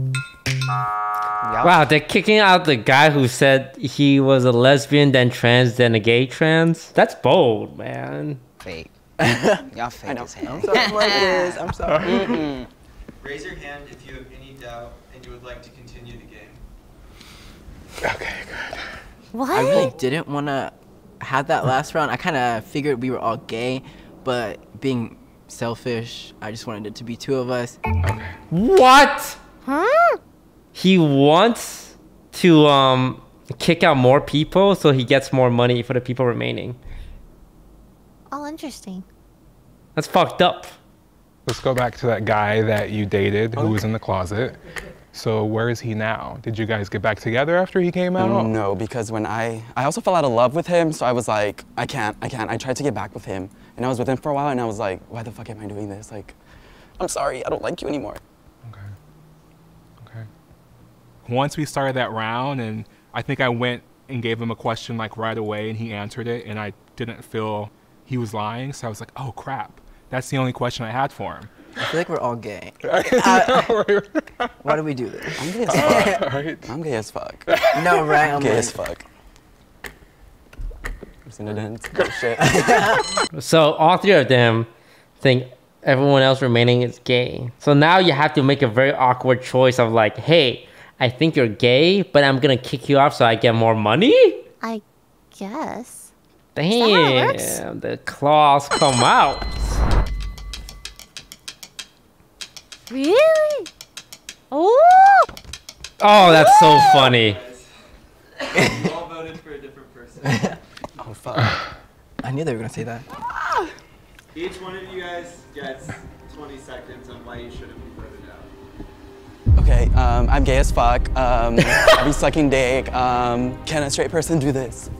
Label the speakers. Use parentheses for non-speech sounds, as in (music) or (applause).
Speaker 1: Wow, they're kicking out the guy who said he was a lesbian, then trans, then a gay trans. That's bold, man.
Speaker 2: Fake. (laughs) Y'all fake as hell.
Speaker 3: I'm sorry, Marcus. I'm (laughs) sorry.
Speaker 2: Mm-mm.
Speaker 4: Raise your hand if you have any doubt and you would like to continue the game. Okay, good.
Speaker 5: What?
Speaker 3: I really didn't want to have that last round. I kind of figured we were all gay, but being selfish, I just wanted it to be two of us.
Speaker 1: What?
Speaker 5: Huh?
Speaker 1: He wants to um kick out more people so he gets more money for the people remaining.
Speaker 5: All interesting.
Speaker 1: That's fucked up.
Speaker 6: Let's go back to that guy that you dated who was in the closet. So where is he now? Did you guys get back together after he came out?
Speaker 7: No, because when I I also fell out of love with him, so I was like, I can't, I can't. I tried to get back with him, and I was with him for a while, and I was like, why the fuck am I doing this? Like, I'm sorry, I don't like you anymore. Okay. Okay.
Speaker 6: Once we started that round, and I think I went and gave him a question like right away, and he answered it, and I didn't feel he was lying. So I was like, oh crap, that's the only question I had for him.
Speaker 3: I feel like we're all gay. (laughs) Uh, why do we do this?
Speaker 7: I'm gay as fuck. (laughs) I'm gay as fuck.
Speaker 3: No, right? I'm
Speaker 7: gay
Speaker 3: like-
Speaker 7: as fuck. Listen to. (laughs) (laughs)
Speaker 1: So all three of them think everyone else remaining is gay. So now you have to make a very awkward choice of like, hey, I think you're gay, but I'm gonna kick you off so I get more money?
Speaker 5: I guess. that how it works?
Speaker 1: Damn, the claws come out.
Speaker 5: Really? Oh!
Speaker 1: Oh, that's so funny. (laughs)
Speaker 4: You all voted for a different person.
Speaker 3: Oh fuck! (sighs) I knew they were gonna say that.
Speaker 4: Each one of you guys gets 20 seconds on why you shouldn't be voted out.
Speaker 7: Okay, um, I'm gay as fuck. Um, I be sucking dick. Um, can a straight person do this?